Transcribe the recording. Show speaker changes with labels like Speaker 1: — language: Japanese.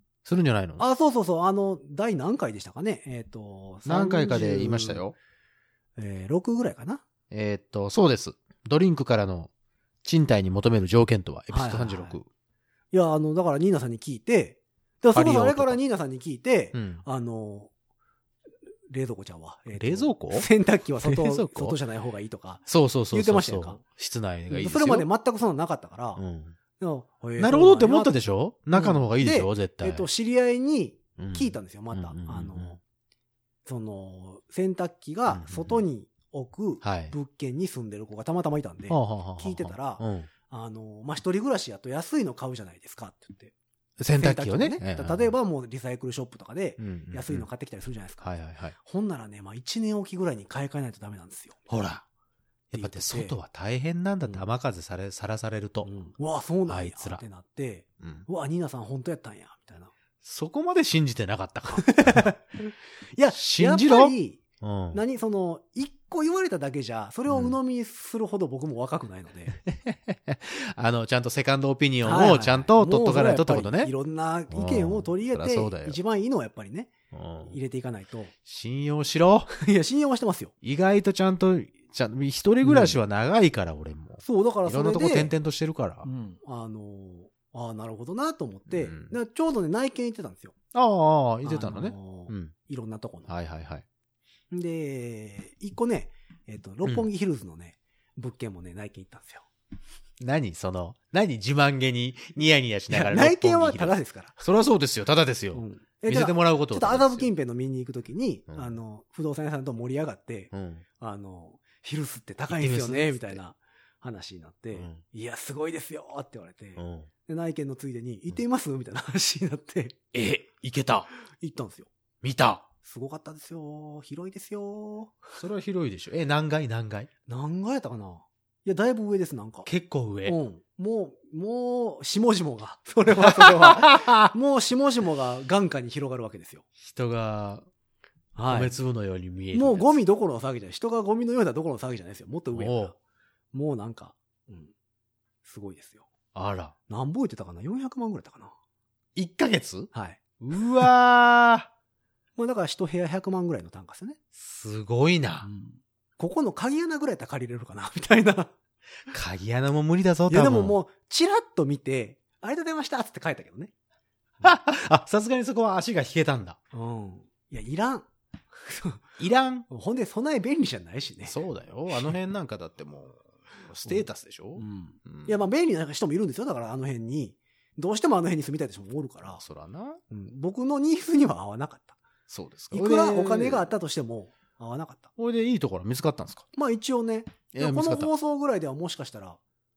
Speaker 1: するんじゃないの
Speaker 2: あ、そうそうそう。あの、第何回でしたかねえっ、と、
Speaker 1: 何回かで言いました。よ。
Speaker 2: えー、6ぐらいかな。
Speaker 1: えーっと、そうです。ドリンクからの賃貸に求める条件とは、エピソード
Speaker 2: はい
Speaker 1: 36。
Speaker 2: はいはいや、あの、だからニーナさんに聞いて、だからそこそあれからニーナさんに聞いて、
Speaker 1: うん。
Speaker 2: あの、冷蔵庫ちゃんは。えーと
Speaker 1: 冷蔵庫
Speaker 2: 洗濯機は外
Speaker 1: 冷蔵庫
Speaker 2: 外じゃない方がいいとか。
Speaker 1: そうそうそ
Speaker 2: 言
Speaker 1: うそうそう。
Speaker 2: ってましたやんか
Speaker 1: 室内がいいです
Speaker 2: そ
Speaker 1: よ。
Speaker 2: れまで全くそんなのなかったから。
Speaker 1: う
Speaker 2: でもえー
Speaker 1: ん、なるほどって思ったで
Speaker 2: し
Speaker 1: しょ中の方がいいでしょ、絶
Speaker 2: ょえ
Speaker 1: 対。
Speaker 2: っ、と、知り合いに
Speaker 1: うん
Speaker 2: 聞いたんですよ、また。
Speaker 1: うんうんうんうん
Speaker 2: あの、その、洗濯機が外に置く
Speaker 1: はい。
Speaker 2: 物件に住んでる子がたまたまいたんで、
Speaker 1: はあはあはあはあ
Speaker 2: 聞いてたら
Speaker 1: うん
Speaker 2: あの、まあ、一人暮らしやと安いの買うじゃないですかって言って。
Speaker 1: 洗濯機をね
Speaker 2: 洗。
Speaker 1: え
Speaker 2: 濯
Speaker 1: え
Speaker 2: 例え、ばもうリサイクルショップとかで
Speaker 1: うんうんうん
Speaker 2: 安いの買ってきたりするじゃないですか。
Speaker 1: はいはいはい。
Speaker 2: ほんならね、まあ、1年おきぐらいに買い替えないとダメなんですよ。
Speaker 1: ほら。やっぱ
Speaker 2: って
Speaker 1: ね、
Speaker 2: 言って
Speaker 1: 外は大変なんだって、雨風され、さらされると
Speaker 2: う。んうわ、そうな
Speaker 1: あ
Speaker 2: ん
Speaker 1: い
Speaker 2: や
Speaker 1: つら
Speaker 2: ってなって、
Speaker 1: うん
Speaker 2: うわ、ニーナさん本当やったんや、みたいな。
Speaker 1: そこまで信じてなかったか。
Speaker 2: いや、
Speaker 1: 信じろ
Speaker 2: やっぱり、
Speaker 1: うん
Speaker 2: 何、その、一個言われただけじゃ、それを鵜呑みにするほど僕も若くないので。
Speaker 1: あの、ちゃんとセカンドオピニオ
Speaker 2: はい
Speaker 1: ン
Speaker 2: は
Speaker 1: を
Speaker 2: い
Speaker 1: ちゃんと取っとかないとってこ
Speaker 2: も
Speaker 1: と
Speaker 2: う
Speaker 1: ね
Speaker 2: そ。れはやっぱりいろんな意見を取り入
Speaker 1: うんそりゃそ
Speaker 2: れ
Speaker 1: うだ
Speaker 2: て、
Speaker 1: よ
Speaker 2: 一番いいのはやっぱりね、
Speaker 1: うん
Speaker 2: 入れていかない と。
Speaker 1: 信用しろ。
Speaker 2: いや、信用はしてますよ。
Speaker 1: 意外とちゃんと、ちゃん一人暮らしは長いから、俺も。
Speaker 2: そう、だから
Speaker 1: い
Speaker 2: それ
Speaker 1: ろん
Speaker 2: で。
Speaker 1: なとこ転々としてるから。
Speaker 2: うん、あのああ、なるほどなと思って、
Speaker 1: うん
Speaker 2: でちょうどね、内見行ってたんですよ。
Speaker 1: ああああ、言ってたの
Speaker 2: あ
Speaker 1: ね。
Speaker 2: のー
Speaker 1: うん。
Speaker 2: いろんなとこの。
Speaker 1: はいはいはい。
Speaker 2: で、一個ね、えっ、と、六本木ヒルズのね、物件もね、内見行ったんですよ。
Speaker 1: 何その、何自慢げにニヤニヤしなが ら。
Speaker 2: 内見は
Speaker 1: 六本木
Speaker 2: た
Speaker 1: に
Speaker 2: だですから。
Speaker 1: そりゃそうですよ、ただです
Speaker 2: う
Speaker 1: よ。
Speaker 2: ん、え
Speaker 1: 見せてもらうこと
Speaker 2: ちょ
Speaker 1: は
Speaker 2: っと麻布近辺の見に行くときに、
Speaker 1: うん
Speaker 2: あの、不動産屋さんと盛り上がって、
Speaker 1: うん。
Speaker 2: あの、ヒルズって高いんですよね、
Speaker 1: 行っ
Speaker 2: み
Speaker 1: て
Speaker 2: た
Speaker 1: み
Speaker 2: い
Speaker 1: ます
Speaker 2: な話になって、
Speaker 1: うん
Speaker 2: いや、すごいですよって言われて、
Speaker 1: うん。
Speaker 2: で内見のついでに、行ってみますみたいな話になって、
Speaker 1: え、いけた。
Speaker 2: 行ったんですよ。
Speaker 1: 見た。
Speaker 2: すごかったですよ。広いですよ。
Speaker 1: それは広いでしょ。え、何階何階
Speaker 2: 何階やったかないや、だいぶ上です、なんか。
Speaker 1: 結構上。
Speaker 2: うん。もう、もう、下々が。 それは、それ は。もう、下々が眼下に広がるわけですよ。
Speaker 1: 人 が
Speaker 2: は
Speaker 1: 米粒のように見え
Speaker 2: い。
Speaker 1: る。
Speaker 2: もうゴミどころの騒ぎじゃない。人がゴミのようなどころの騒ぎじゃないですよ。もっと上やか
Speaker 1: お
Speaker 2: ら
Speaker 1: う。
Speaker 2: もうなんか、うん。すごいですよ。
Speaker 1: あら。
Speaker 2: 何ぼ言ってたかな ?400 万ぐらいだったかな
Speaker 1: 1ヶ月
Speaker 2: はい。
Speaker 1: うわー。
Speaker 2: まあだから一部屋100万ぐらいの単価ですよね。
Speaker 1: すごいうな。
Speaker 2: んここの鍵穴ぐらいやったら借りれるかなみ たいな。
Speaker 1: 鍵穴も無理だぞ、
Speaker 2: いや
Speaker 1: 多
Speaker 2: で
Speaker 1: 分
Speaker 2: ももう、チラッと見て、ありがとうございましたっつって帰ったけどね。
Speaker 1: あ、さすがにそこは足が引けたんだ。
Speaker 2: うん。いや、いらん。
Speaker 1: いらん。
Speaker 2: ほんで、備え便利じゃないしね。
Speaker 1: そうだよ。あの辺なんかだっても う、ステータスでしょ、
Speaker 2: ん。
Speaker 1: うん
Speaker 2: いや、まあ、便利な人もいるんですよ。だから、あの辺に。どうしてもあの辺に住みたいって人もおるから
Speaker 1: あ、、そらな。
Speaker 2: うん僕のニーズには合わなかった。
Speaker 1: そうです
Speaker 2: いくら
Speaker 1: ほいで
Speaker 2: お金があったとしても、合わなかった。
Speaker 1: これでいいところ見つかったんですか
Speaker 2: まあ、一応ね、
Speaker 1: いや、
Speaker 2: こ
Speaker 1: 見つか
Speaker 2: の
Speaker 1: った。
Speaker 2: 放送ぐらいではもしかしたら、